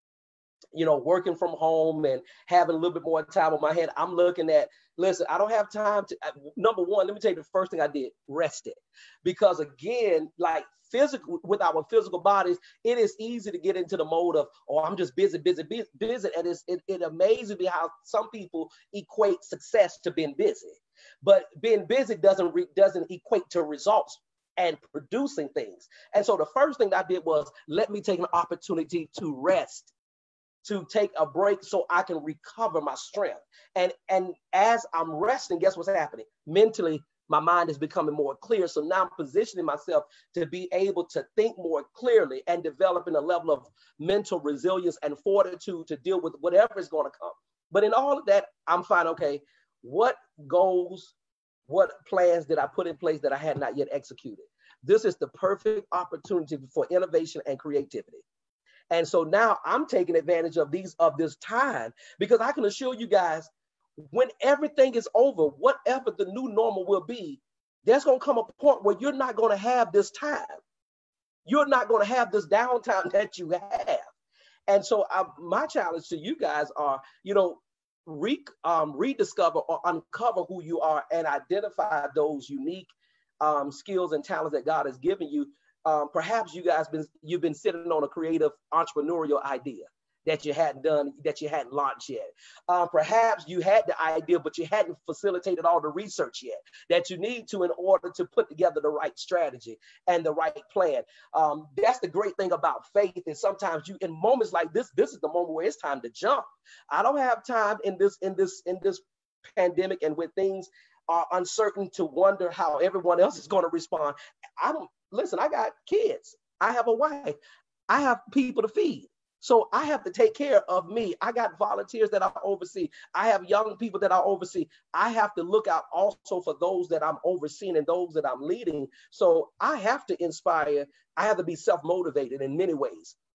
You know, working from home and having a little bit more time on my head. I'm looking at, listen, I don't have time to, uh, number one, let me tell you the first thing I did, rested. Because again, like physical with our physical bodies, it is easy to get into the mode of, oh, I'm just busy, busy, busy, busy. And it's, it, it amazes me how some people equate success to being busy. But being busy doesn't re- doesn't equate to results and producing things. And so the first thing I did was let me take an opportunity to rest, to take a break so I can recover my strength. And and as I'm resting, guess what's happening? Mentally, my mind is becoming more clear. So now I'm positioning myself to be able to think more clearly and developing a level of mental resilience and fortitude to deal with whatever is going to come. But in all of that, I'm fine. Okay, what goals, what plans did I put in place that I had not yet executed? This is the perfect opportunity for innovation and creativity. And so now I'm taking advantage of these of this time because I can assure you guys when everything is over, whatever the new normal will be, there's to come a point where you're not to have this time. You're not to have this downtime that you have. And so I, my challenge to you guys are, you know, re, um, rediscover or uncover who you are and identify those unique um, skills and talents that God has given you, um, perhaps you guys been you've been sitting on a creative entrepreneurial idea that you hadn't done, that you hadn't launched yet. Uh, perhaps you had the idea, but you hadn't facilitated all the research yet that you need to in order to put together the right strategy and the right plan. Um, that's the great thing about faith is sometimes you, in moments like this, this is the moment where it's time to jump. I don't have time in this, in this, in this pandemic and when things are uncertain to wonder how everyone else is going to respond. I don't listen, I got kids. I have a wife. I have people to feed. So I have to take care of me. I got volunteers that I oversee. I have young people that I oversee. I have to look out also for those that I'm overseeing and those that I'm leading. So I have to inspire. I have to be self-motivated in many ways.